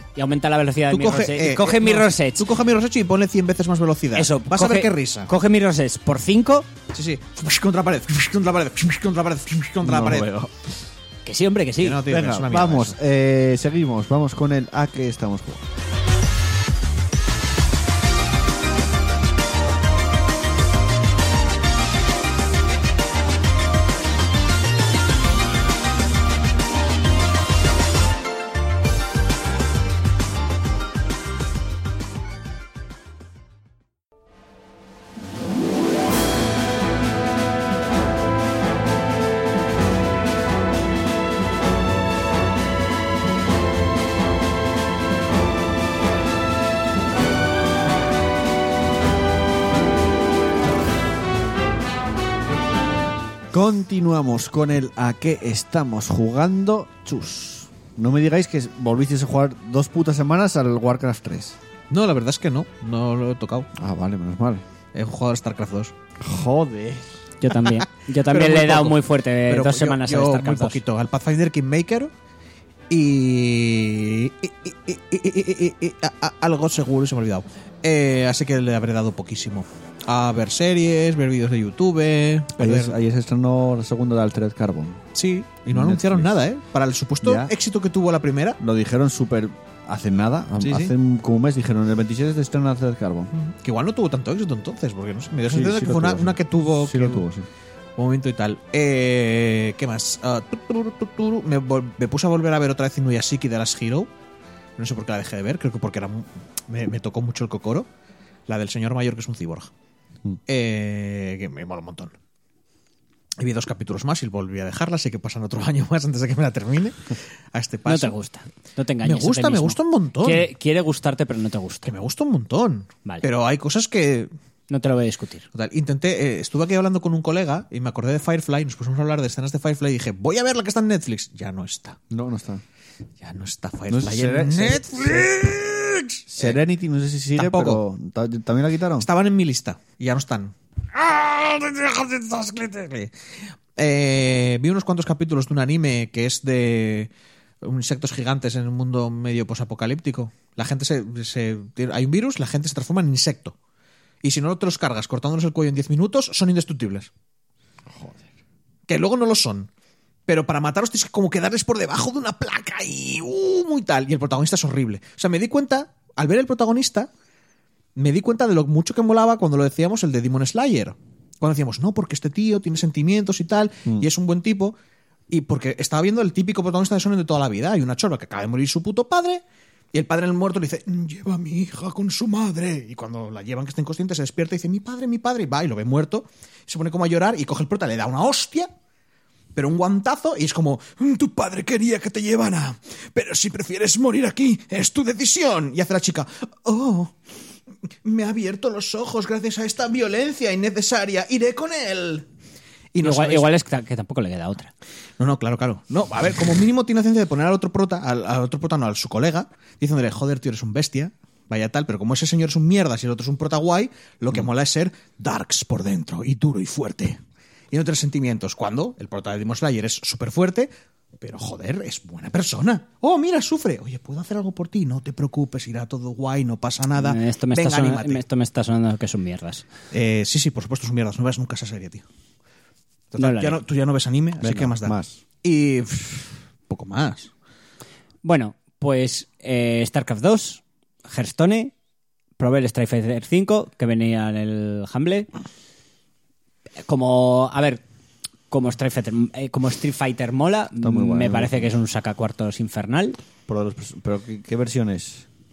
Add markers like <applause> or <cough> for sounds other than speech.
y aumenta la velocidad de Tú Mirror's coge, Edge. eh, coge eh, no, Mirror's Edge. Tú coge Mirror's Edge y ponle 100 veces más velocidad. Eso, Vas a coge- ver qué risa. Coge Mirror's Edge por 5, Sí, sí. Contra la pared, contra la pared, contra la pared, contra la No pared. lo veo. que sí, hombre, que sí. Que no, tío, Venga, es una mierda vamos, eso. eh, seguimos, vamos con el a que estamos jugando. Continuamos con el a qué estamos jugando. Chus. No me digáis que volvisteis a jugar dos putas semanas al Warcraft 3. No, la verdad es que no. No lo he tocado. Ah, vale, menos mal. He jugado a StarCraft 2. Joder. Yo <laughs> también. Yo también Pero muy le he dado poco. muy fuerte eh, Pero dos yo- semanas yo a StarCraft muy 2. poquito. Al Pathfinder Kingmaker y... y- y- y- y- y- y- y- a- a- algo seguro y se me ha olvidado. Eh, así que le habré dado poquísimo. A ver series, ver vídeos de YouTube. Ayer, ver- es- ayer se estrenó la segunda de Altered Carbon. Sí, y no Netflix. anunciaron nada, ¿eh? Para el supuesto Ya. éxito que tuvo la primera. Lo dijeron súper hace nada, a- Sí, sí. hace un- como un mes dijeron el 26 de estreno Altered Carbon. Que igual no tuvo tanto éxito entonces, porque no sé, me dio Sí, sentido sí que lo fue una, tuvo, una sí. que tuvo. Sí que- lo tuvo, sí. Un momento y tal. Eh, ¿Qué más? Ah, tu, tu, tu, tu, tu. me, vol- me puse a volver a ver otra vez Inuyashiki de las Hero. No sé por qué la dejé de ver, creo que porque era mu- me, me tocó mucho el cocoro. La del señor mayor, que es un cyborg. Mm. Eh, que me mola un montón. Y vi dos capítulos más y volví a dejarla. Sé que pasan otro <laughs> año más antes de que me la termine. A este paso. No te gusta. No te engañes. Me gusta, a ti me mismo. gusta un montón. Quiere, quiere gustarte, pero no te gusta. Que me gusta un montón. Vale. Pero hay cosas que No te lo voy a discutir. Total, intenté, eh, estuve aquí hablando con un colega y me acordé de Firefly, nos pusimos a hablar de escenas de Firefly y dije, voy a ver la que está en Netflix. Ya no está, No, no está. ya no está No Firefly sé, en será- Netflix. Serenity, no sé si sigue, Tampoco. pero ta- también la quitaron. Estaban en mi lista y ya no están. Eh, vi unos cuantos capítulos de un anime que es de insectos gigantes en un mundo medio posapocalíptico. La gente se, se- Hay un virus, la gente se transforma en insecto. Y si no te los cargas cortándonos el cuello en 10 minutos, son indestructibles. Joder. Que luego no lo son. Pero para matarlos tienes que como quedarles por debajo de una placa y. uh, muy tal. Y el protagonista es horrible. O sea, me di cuenta, al ver el protagonista, me di cuenta de lo mucho que molaba cuando lo decíamos el de Demon Slayer. Cuando decíamos, no, porque este tío tiene sentimientos y tal, y es un buen tipo. Y porque estaba viendo el típico protagonista de Sonic de toda la vida. Hay una chorba que acaba de morir su puto padre, y el padre en el muerto le dice, lleva a mi hija con su madre. Y cuando la llevan que está inconsciente, se despierta y dice, mi padre, mi padre, y va y lo ve muerto. Se pone como a llorar y coge el prota, le da una hostia pero un guantazo y es como, "Mm, tu padre quería que te llevara, pero si prefieres morir aquí, es tu decisión. Y hace la chica, oh, me ha abierto los ojos gracias a esta violencia innecesaria, iré con él. Y no igual, sabéis- igual es que, ta- que tampoco le queda otra. No, no, claro, claro. No, a ver, como mínimo tiene ciencia de poner al otro prota, al, al otro prota, no, al su colega, diciéndole, joder, tío, eres un bestia, vaya tal, pero como ese señor es un mierda, si el otro es un prota guay, lo Mm. que mola es ser darks por dentro y duro y fuerte. Y no tener sentimientos. Cuando el prota de Demon Slayer es súper fuerte, pero joder, es buena persona. Oh, mira, sufre. Oye, ¿puedo hacer algo por ti? No te preocupes, irá todo guay, no pasa nada. Eh, Esto me, Venga, está sonando, anímate. esto me está sonando que son mierdas. Eh, sí, sí, por supuesto, son mierdas. No ves nunca esa serie, tío. No la ya leo. tú ya no ves anime, así Venga, que más da. más. Y. pff, poco más. Bueno, pues eh, StarCraft 2, Hearthstone, probé el Strike Fighter 5 que venía en el Humble. Como, a ver, como Street Fighter, eh, como Street Fighter mola, muy guay, me ¿no? parece que es un sacacuartos infernal Por los pres- pero ¿qué, qué versión es?